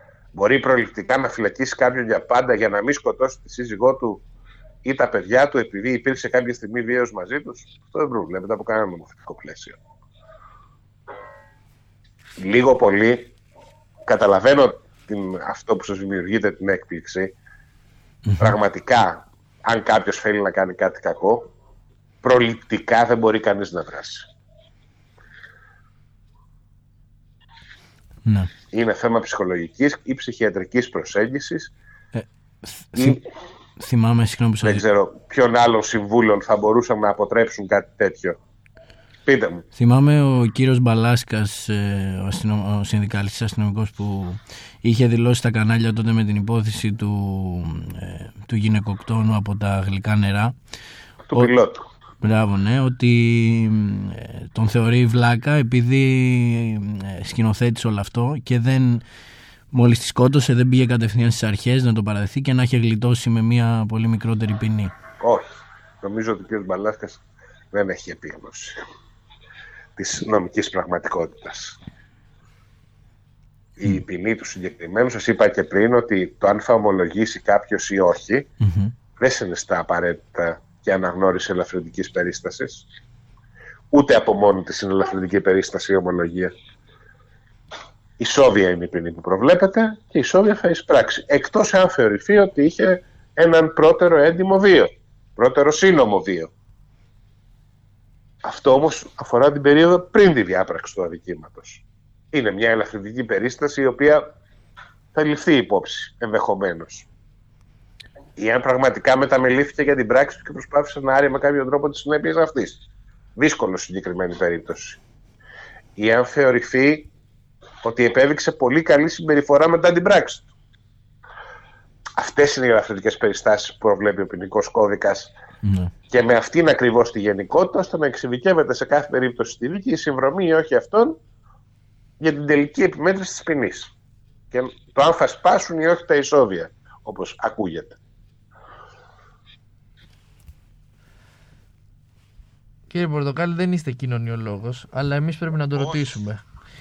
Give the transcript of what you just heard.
Μπορεί προληπτικά να φυλακίσει κάποιον για πάντα για να μην σκοτώσει τη σύζυγό του ή τα παιδιά του επειδή υπήρξε κάποια στιγμή βίαιος μαζί τους; Αυτό δεν προβλέπεται από κανένα νομοθετικό πλαίσιο. Λίγο πολύ καταλαβαίνω την, αυτό που σας δημιουργείται την εκπληξη Πραγματικά, αν κάποιος θέλει να κάνει κάτι κακό, προληπτικά δεν μπορεί κανείς να δράσει. Ναι. Είναι θέμα ψυχολογικής ή ψυχιατρικής προσέγγισης ε, ή... Θυμάμαι, συγγνώμη Δεν ξέρω ποιον άλλων συμβούλων θα μπορούσαν να αποτρέψουν κάτι τέτοιο. Πείτε μου. Θυμάμαι ο κύριος Μπαλάσκας, ε, ο, αστυνο... ο συνδικαλιστής αστυνομικός που είχε δηλώσει στα κανάλια τότε με την υπόθεση του, ε, του γυναικοκτόνου από τα γλυκά νερά. Του ο... πιλότου. Μπράβο, ναι, ότι ε, τον θεωρεί βλάκα επειδή σκηνοθέτησε όλο αυτό και δεν μόλις τη σκότωσε δεν πήγε κατευθείαν στις αρχές να το παραδεχθεί και να έχει γλιτώσει με μια πολύ μικρότερη ποινή. Όχι. Νομίζω ότι ο κ. Μπαλάσκας δεν έχει επίγνωση της νομικής πραγματικότητας. Η ποινή του συγκεκριμένου, σας είπα και πριν ότι το αν θα ομολογήσει κάποιος ή όχι, δεν συνιστά απαραίτητα και αναγνώριση ελαφρυντικής περίστασης. Ούτε από μόνη της είναι ελαφρυντική περίσταση η ομολογία. Η Σόβια είναι η ποινή που προβλέπεται και η Σόβια θα εισπράξει. Εκτός αν θεωρηθεί ότι είχε έναν πρώτερο έντιμο βίο, πρώτερο σύνομο βίο. Αυτό όμως αφορά την περίοδο πριν τη διάπραξη του αδικήματος. Είναι μια ελαφρυντική περίσταση η οποία θα ληφθεί υπόψη ενδεχομένως. Ή αν πραγματικά μεταμελήθηκε για την πράξη του και προσπάθησε να άρει με κάποιο τρόπο τις συνέπειες αυτής. Δύσκολο συγκεκριμένη περίπτωση. Ή αν θεωρηθεί ότι επέδειξε πολύ καλή συμπεριφορά μετά την πράξη του. Αυτές είναι οι ελαφρυντικές περιστάσεις που προβλέπει ο ποινικός κώδικας ναι. και με αυτήν ακριβώς τη γενικότητα, ώστε να εξειδικεύεται σε κάθε περίπτωση στη δίκη η συμβρωμή ή όχι αυτών για την τελική επιμέτρηση της ποινής. Και το αν θα σπάσουν ή όχι τα ισόβια, όπως ακούγεται. Κύριε Πορτοκάλη, δεν είστε κοινωνιολόγος, αλλά εμείς πρέπει να το ρωτήσουμε.